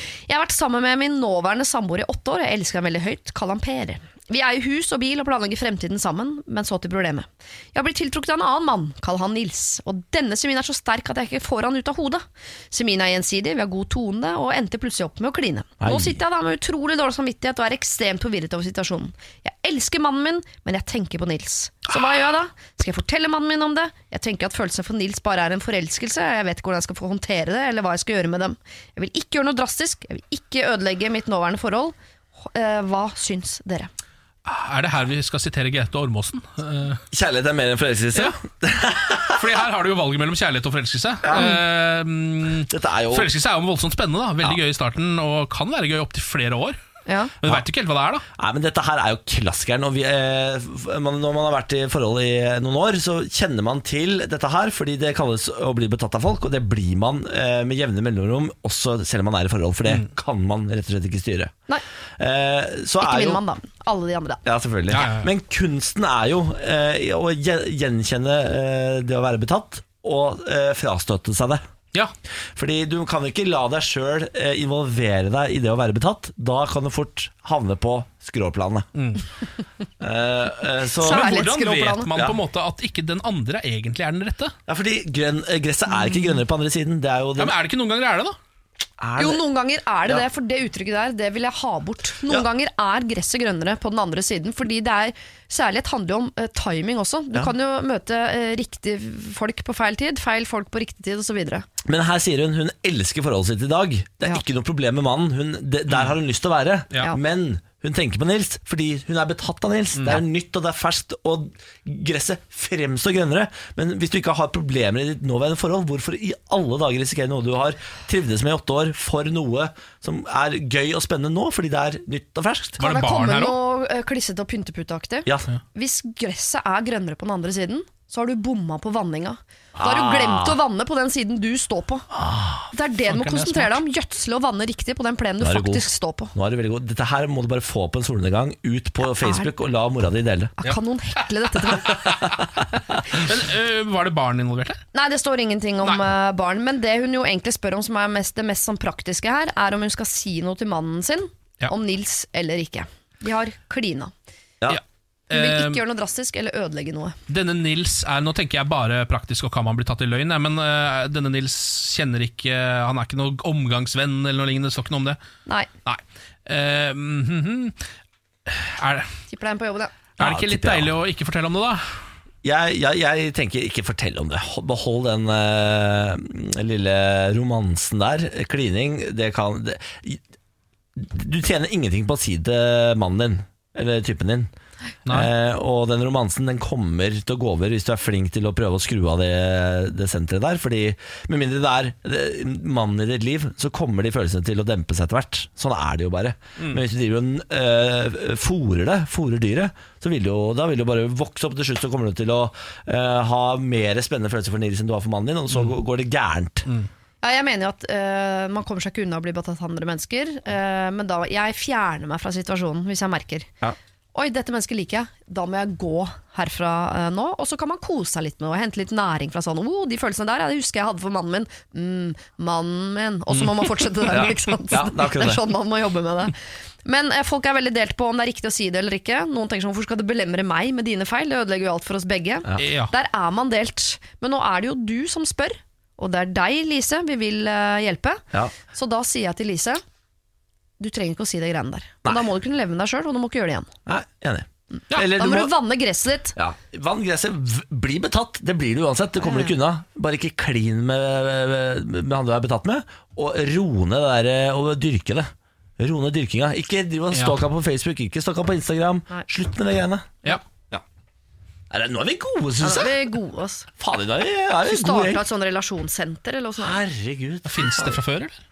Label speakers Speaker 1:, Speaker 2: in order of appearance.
Speaker 1: Jeg har vært sammen med min nåværende samboer i åtte år, jeg elsker ham veldig høyt, kall ham Per. Vi eier hus og bil og planlegger fremtiden sammen, men så til problemet. Jeg blir tiltrukket av en annen mann, kall han Nils, og denne semien er så sterk at jeg ikke får han ut av hodet. Semien er gjensidig, vi har god tone og endte plutselig opp med å kline.
Speaker 2: Ei.
Speaker 1: Nå sitter jeg da med utrolig dårlig samvittighet og er ekstremt forvirret over situasjonen. Jeg elsker mannen min, men jeg tenker på Nils. Så hva gjør jeg da? Skal jeg fortelle mannen min om det? Jeg tenker at følelsen for Nils bare er en forelskelse, jeg vet ikke hvordan jeg skal få håndtere det, eller hva jeg skal gjøre med dem. Jeg vil ikke gjøre noe drastisk, jeg vil ikke ødelegge mitt nåværende forhold. Eh, Hva syns dere?
Speaker 3: Er det her vi skal sitere Gaute Ormåsen? Eh,
Speaker 2: Kjærlighet er mer enn forelskelse.
Speaker 3: Ja. Fordi her har du jo valget mellom kjærlighet og forelskelse. Eh, mm,
Speaker 2: Dette er jo
Speaker 3: forelskelse er jo voldsomt spennende. da Veldig gøy i starten, og kan være gøy opptil flere år.
Speaker 1: Ja.
Speaker 3: Men du veit ikke helt hva det er, da.
Speaker 2: Nei, men Dette her er jo klassikeren. Og vi, eh, f- man, når man har vært i forhold i eh, noen år, så kjenner man til dette her, fordi det kalles å bli betatt av folk, og det blir man eh, med jevne mellomrom, også selv om man er i forhold, for
Speaker 3: Mm.
Speaker 2: det kan man rett og slett ikke styre.
Speaker 1: Nei,
Speaker 2: Eh, så
Speaker 1: ikke
Speaker 2: er jo,
Speaker 1: min mann, da. Alle de andre.
Speaker 2: Ja, selvfølgelig.
Speaker 3: Ja, ja, ja.
Speaker 2: Men kunsten er jo eh, å gjen- gjenkjenne eh, det å være betatt, og eh, frastøtte seg det.
Speaker 3: Ja,
Speaker 2: Fordi du kan ikke la deg sjøl involvere deg i det å være betatt. Da kan du fort havne på skråplanet.
Speaker 3: Mm.
Speaker 2: Eh, eh, så,
Speaker 1: Så-
Speaker 3: Men
Speaker 1: Det er litt
Speaker 3: hvordan
Speaker 1: skråplan, da.
Speaker 3: vet man
Speaker 2: Ja.
Speaker 3: på en måte at ikke den andre egentlig er den rette?
Speaker 2: ja, fordi grønn, eh, gresset er ikke grønnere på andre siden. Det er jo
Speaker 3: Ja,
Speaker 2: det,
Speaker 3: men Er det ikke noen ganger det er det, da?
Speaker 2: er
Speaker 1: Jo,
Speaker 2: det,
Speaker 1: noen ganger er det
Speaker 2: Ja.
Speaker 1: det, for det uttrykket der, det vil jeg ha bort.
Speaker 2: Ja.
Speaker 1: Noen ganger er gresset grønnere på den andre siden, fordi det er Særlighet handler jo om eh, timing også. Du
Speaker 2: Ja.
Speaker 1: kan jo møte eh, riktig folk på feil tid, feil folk på riktig tid osv.
Speaker 2: men her sier hun hun elsker forholdet sitt i dag. Det er
Speaker 1: Ja.
Speaker 2: ikke noe problem med mannen. Hun, det, der har hun lyst til å være.
Speaker 3: Ja.
Speaker 2: Men hun tenker på Nils fordi hun er betatt av Nils. Det er nytt og det er ferskt, og gresset fremstår grønnere. Men hvis du ikke har problemer i ditt nåværende forhold, hvorfor i alle dager risikere noe du har trivdes med i åtte år, for noe som er gøy og spennende nå, fordi det er nytt og ferskt?
Speaker 3: Var
Speaker 1: Kan
Speaker 3: det
Speaker 1: det
Speaker 3: barn
Speaker 1: komme
Speaker 3: her òg?
Speaker 1: noe eh, klissete og pynteputeaktig?
Speaker 2: Ja.
Speaker 1: Hvis gresset er grønnere på den andre siden, så har du bomma på vanninga. Da har
Speaker 2: Ah.
Speaker 1: du glemt å vanne på den siden du står på. Det er det du må
Speaker 3: Fanken, det er
Speaker 1: konsentrere deg om. Gjødsle og vanne riktig på den plenen du
Speaker 2: Da er du god.
Speaker 1: faktisk står på.
Speaker 2: Nå er du veldig god. Dette her må du bare få på en solnedgang, ut på Facebook og la mora di dele.
Speaker 1: Ja, Kan noen hekle dette til meg?
Speaker 3: Men, øh, var det barn involvert her?
Speaker 1: Nei, det står ingenting om eh, barn. Men det hun jo egentlig spør om som er mest, det mest sånn praktiske her, er om hun skal si noe til mannen sin
Speaker 3: Ja.
Speaker 1: om Nils eller ikke. De har klina.
Speaker 2: Ja.
Speaker 1: Hun vil
Speaker 3: Eh,
Speaker 1: ikke gjøre noe drastisk eller ødelegge noe.
Speaker 3: Denne Nils er, Nå tenker jeg bare praktisk og kan man bli tatt i løgn, jeg, men øh, denne Nils kjenner ikke Han er ikke noen omgangsvenn eller noe lignende. Det står ikke noe om det.
Speaker 1: Nei,
Speaker 3: Nei. Eh, mhm, mhm. er,
Speaker 1: tipper det er en på jobben, ja.
Speaker 3: er det
Speaker 2: Ja,
Speaker 3: ikke litt
Speaker 2: tipper jeg,
Speaker 3: deilig å ikke fortelle om det, da?
Speaker 2: Jeg, jeg, jeg tenker ikke fortell om det. Hold- Behold den eh, lille romansen der. Klining, det kan det, Du tjener ingenting på å si det til mannen din, eller typen din.
Speaker 3: Nei.
Speaker 2: Eh, og den romansen den kommer til å gå over hvis du er flink til å prøve å skru av det, det senteret der. Fordi med mindre det er det- mannen i ditt liv, så kommer de følelsene til å dempe seg etter hvert. Sånn er det jo bare.
Speaker 1: Mm.
Speaker 2: Men hvis du driver og eh, fôrer det, fôrer dyret, så vil det jo, da vil det jo bare vokse opp. Til slutt så kommer du til å eh, ha mer spennende følelser for Nils enn du har for mannen din, og så
Speaker 1: Mm.
Speaker 2: går- går det gærent.
Speaker 1: ja jeg mener jo at eh, man kommer seg ikke unna å bli betatt av andre mennesker, eh, men da jeg fjerner meg fra situasjonen hvis jeg merker.
Speaker 2: Ja.
Speaker 1: Oi, dette mennesket liker jeg. Da må jeg gå herfra eh, nå. Og så kan man kose seg litt med det. Hente litt næring fra sånn oh, de følelsene der, ja, det husker jeg hadde for mannen min. Mm, mannen min. Og så må man fortsette der.
Speaker 2: Ja.
Speaker 1: ikke sant?
Speaker 2: Ja, det er akkurat
Speaker 1: det
Speaker 2: det.
Speaker 1: er sånn man må jobbe med det. Men eh, folk er veldig delt på om det er riktig å si det eller ikke. Noen tenker sånn, hvorfor skal det belemre meg med dine feil? Det ødelegger jo alt for oss begge.
Speaker 3: Ja.
Speaker 1: Der er man delt. Men nå er det jo du som spør, og det er deg, Lise, vi vil eh, hjelpe.
Speaker 2: Ja.
Speaker 1: Så da sier jeg til Lise, du trenger ikke å si de greiene der. Og da må du kunne leve med deg sjøl, og du må ikke gjøre det igjen.
Speaker 2: Nei, enig.
Speaker 3: Ja,
Speaker 2: Eller
Speaker 1: Da må du vanne gresset ditt.
Speaker 2: Ja. Vann gresset, v- bli betatt. Det blir du uansett. Det kommer du ikke unna. Bare ikke klin med, med han du er betatt med, og ro ned det der eh, og dyrke det. Ro ned dyrkinga. Ikke driv og
Speaker 3: Ja.
Speaker 2: stalk ham på Facebook, ikke stalk ham på Instagram.
Speaker 1: Nei.
Speaker 2: Slutt med de greiene.
Speaker 3: Ja.
Speaker 2: Er det, nå er vi gode,
Speaker 1: Ja,
Speaker 2: syns
Speaker 1: da
Speaker 2: jeg.
Speaker 1: er vi gode, ass.
Speaker 2: Fader, nå er vi, er vi
Speaker 1: Du
Speaker 2: gode
Speaker 1: starta
Speaker 2: gjeng.
Speaker 1: et sånn relasjonssenter, eller noe sånt?
Speaker 2: Herregud.
Speaker 3: Fins det fra før, eller?